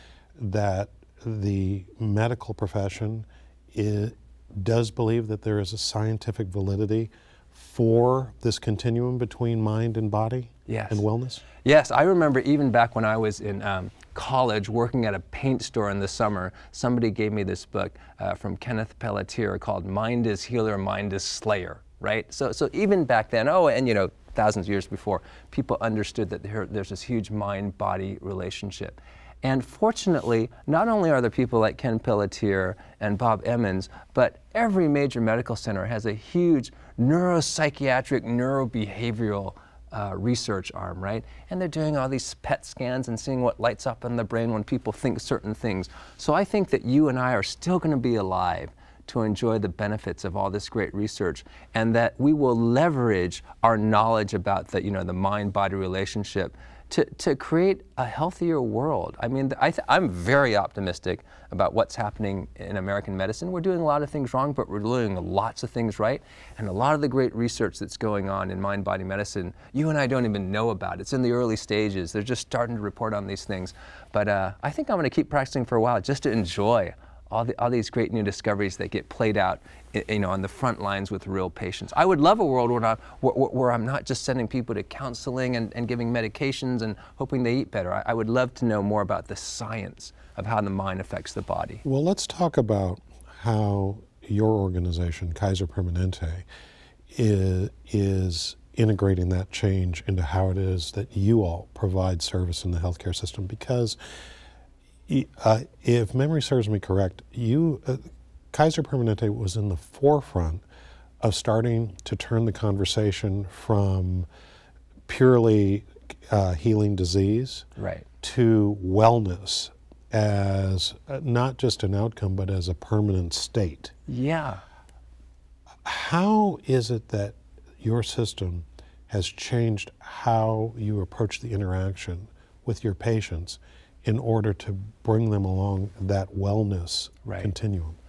that the medical profession i does believe that there is a scientific validity for this continuum between mind and body Yes. and wellness? Yes, I remember even back when I was in um, college working at a paint store in the summer, somebody gave me this book uh, from Kenneth Pelletier called Mind as Healer, Mind as Slayer, right? So, so even back then, oh, and you know, thousands of years before, people understood that there, there's this huge mind body relationship. And fortunately, not only are there people like Ken Pelletier and Bob Emmons, but every major medical center has a huge neuropsychiatric, neurobehavioral uh, research arm, right? And they're doing all these PET scans and seeing what lights up in the brain when people think certain things. So I think that you and I are still going to be alive to enjoy the benefits of all this great research and that we will leverage our knowledge about the, you know, the mind-body relationship to, to create a healthier world. I mean, I am very optimistic about what's happening in American medicine. We're doing a lot of things wrong, but we're doing lots of things right. And a lot of the great research that's going on in mind body medicine, you and I don't even know about. It's in the early stages. They're just starting to report on these things. But uh, I think I'm going to keep practicing for a while just to enjoy all, the, all these great new discoveries that get played out you know, on the front lines with real patients. I would love a world where, I, where, where I'm not just sending people to counseling and, and giving medications and hoping they eat better. I, I would love to know more about the science of how the mind affects the body. Well, let's talk about how your organization, Kaiser Permanente, is, is integrating that change into how it is that you all provide service in the healthcare system because uh, if memory serves me correct, you uh, Kaiser Permanente was in the forefront of starting to turn the conversation from purely uh, healing disease right. to wellness as uh, not just an outcome, but as a permanent state. Yeah. How is it that your system has changed how you approach the interaction with your patients in order to bring them along that wellness right. continuum?